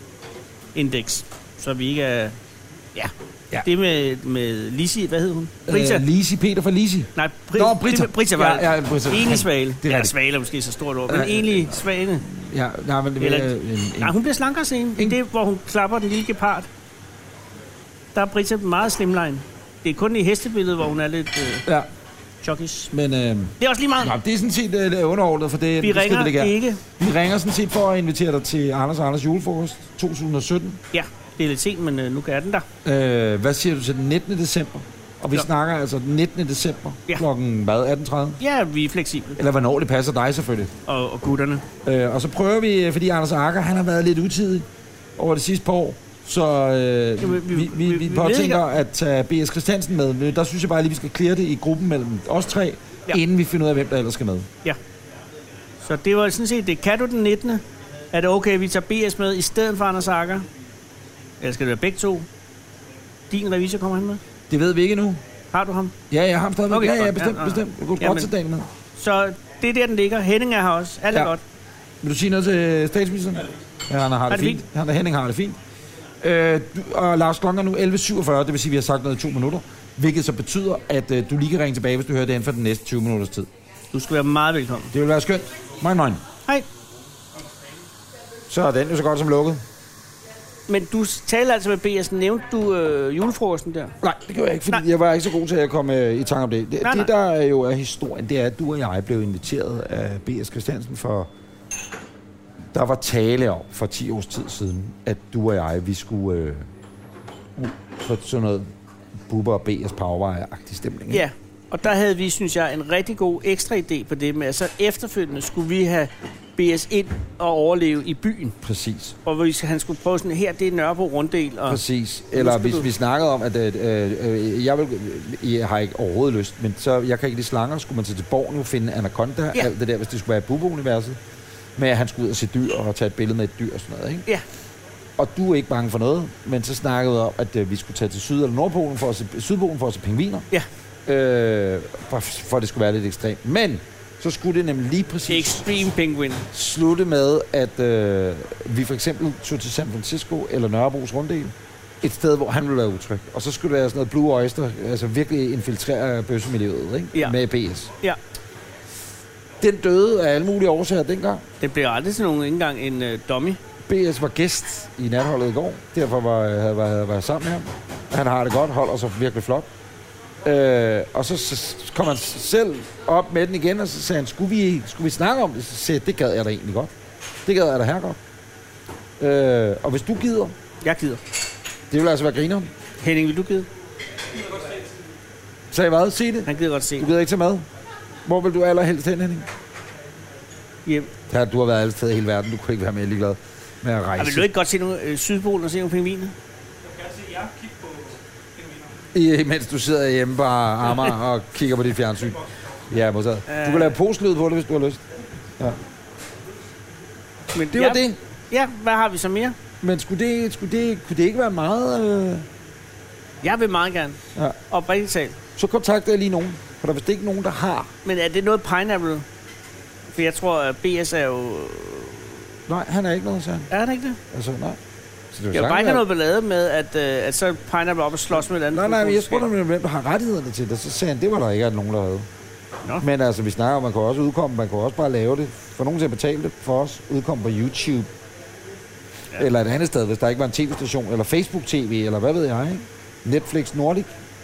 Index. Så vi ikke er... Ja. Ja. ja. Det med, med Lisi, hvad hed hun? Brita. Brita. Øh, Lisi, Peter fra Lisi. Nej, Bri- Nå, Britta. Det, Brita var Ja, ja, Britta. enlig svale. Det er Det er rigtigt. svale er måske så stort ord, Ja, men ja, ja. enlig svane. Ja, nej, men, Eller, Eller- øh, en, en, Nej, hun bliver slankere scenen. Ingen- Det er, hvor hun klapper den lille gepard. Der er Brita meget slimline. Det er kun i hestebilledet, hvor hun er lidt øh, ja, chokkish. men øh, Det er også lige meget. nå, det er sådan set øh, underordnet, for det, Vi det ringer skal vi lægge her. ikke. Vi ringer sådan set for at invitere dig til Anders og Anders julefrokost 2017. Ja, det er lidt sent, men øh, nu er den der. Øh, hvad siger du til den 19. december? Og vi Ja. snakker altså den 19. december Ja. klokken hvad, 18.30? Ja, vi er fleksible. Eller hvornår det passer dig selvfølgelig. Og, og gutterne. Øh, og så prøver vi, øh, fordi Anders Akker, han har været lidt utidig over det sidste par år, så øh, Jamen, vi, vi- vi, vi, vi- vi vi påtænker ved at tage B.S. Christiansen med. Men Der synes jeg bare lige, vi skal klare det i gruppen mellem os tre, ja. Ja. inden vi finder ud af, hvem der ellers skal med. Så det var sådan set det. Kan du den 19. Er det okay, at vi tager BS med i stedet for Anders Akker? Eller skal det være begge to? Din revisor kommer han med. Det ved vi ikke endnu. Har du ham? Ja, jeg har ham stadigvæk. Okay, Okay, ja, ja, godt. bestemt, Ja, ja, ja. bestemt. Jeg kunne Jamen. godt tage dagen med. Så det er der, den ligger. Henning er her også. Alt er Ja. godt. Vil du sige noget til statsministeren? Ja, han har det, fint. Han er Henning har det fint. Øh, du- og Lars Klokken er nu 11.47, det vil sige, at vi har sagt noget i to minutter. Hvilket så betyder, at øh, du lige kan ringe tilbage, hvis du hører det inden for den næste 20 minutters tid. Du skal være meget velkommen. Det vil være skønt. Moin, moin. Hej. Så er den jo så godt som lukket. Men du s- taler altså med BS. Nævnte du øh, julefrokosten der? Nej, det gjorde jeg ikke, fordi Nej. jeg var ikke så god til at komme øh, i tanke om det. Det, Nej, nej, det nej. der er jo er historien, det er, at du og jeg blev inviteret af B.S. Christiansen for... Der var tale om for 10 års tid siden, at du og jeg, vi skulle øh, ud for sådan noget Bubber og B.S. Powerwire-agtig stemning. ikke? Ja. Og der havde vi, synes jeg, en rigtig god ekstra idé på det med, at så efterfølgende skulle vi have BS ind og overleve i byen. Præcis, Og hvis han skulle prøve sådan, her det er Nørrebro Runddel. Og, præcis. Eller skal hvis du- vi snakkede om, at øh, øh, jeg, vil, jeg har ikke overhovedet lyst, men så, jeg kan ikke lide slanger, skulle man til til Borgen jo finde Anaconda, Ja. ja. alt det der, hvis det skulle være i Bubber-universet. Med at han skulle ud og se dyr og tage et billede med et dyr og sådan noget, ikke? ja, Og du er ikke bange for noget, men så snakkede vi om, at øh, vi skulle tage til Syd- eller Nordpolen for at se, Sydpolen for at se pingviner. ja. Øh, for, for det skulle være lidt ekstremt. Men så skulle det nemlig lige Det er præcis Extreme Penguin. slutte med, at øh, vi for eksempel tog til San Francisco eller Nørrebros runddel. Et sted, hvor han ville være utryg. Og så skulle det være sådan noget Blue Oyster, altså virkelig infiltrere bøssemiljøet ikke? Ja. med BS. Ja. Den døde af alle mulige årsager dengang. Det bliver aldrig sådan nogen, ikke engang en øh, dummy. BS var gæst i natholdet i går, derfor var jeg var, var, var sammen med ham. Han har det godt, holder sig virkelig flot. Øh, og så, så, så kom han selv op med den igen, og så sagde han, skulle vi, skulle vi snakke om det? Så sagde jeg, det gad jeg da egentlig godt. Det gad jeg da her godt. Øh, og hvis du gider, Jeg gider. det vil altså være grineren. Henning, vil du gide? Sagde jeg hvad? Sig det. Han gider godt se. Du gider ikke tage med. Hvor vil du allerhelst hen, Henning? Hjem. Ja, du har været alle steder i hele verden. Du kunne ikke være mere ligeglad med at Ej, rejse. vil du ikke godt se nogle øh, Sydpolen og se nogle pingviner? Jeg kan se, jeg kigger på pingviner. I, mens du sidder hjemme på Amager og kigger på dit fjernsyn. Ja, modtaget. Du kan lave postlyd på det, hvis du har lyst. Men Det var ja, det. Ja, hvad har vi så mere? Men skulle det, skulle det, kunne det ikke være meget... Øh... Jeg vil meget gerne. Ja. Oprigtigt talt. Så kontakter jeg lige nogen. For der er vist ikke nogen, der har... Men er det noget pineapple? For jeg tror, at BS er jo... Nej, han er ikke noget, sagde han. Er det ikke det? Altså, nej. Så det er jo Jeg sagtens vil bare ikke have være- noget ballade med, at, øh, at så pineapple op og slås med et andet. Nej, nej, men jeg fodboldskab. spurgte ham, hvem der har rettighederne til det. Så sagde han, det var der ikke at nogen, der havde. Nå. Men altså, vi snakker om, man kan også udkomme, man kan også bare lave det. For nogen til at betale det for os, udkomme på YouTube. Ja. Eller et andet sted, hvis der ikke var en tv-station, eller Facebook-tv, eller hvad ved jeg, ikke? Netflix Nordic,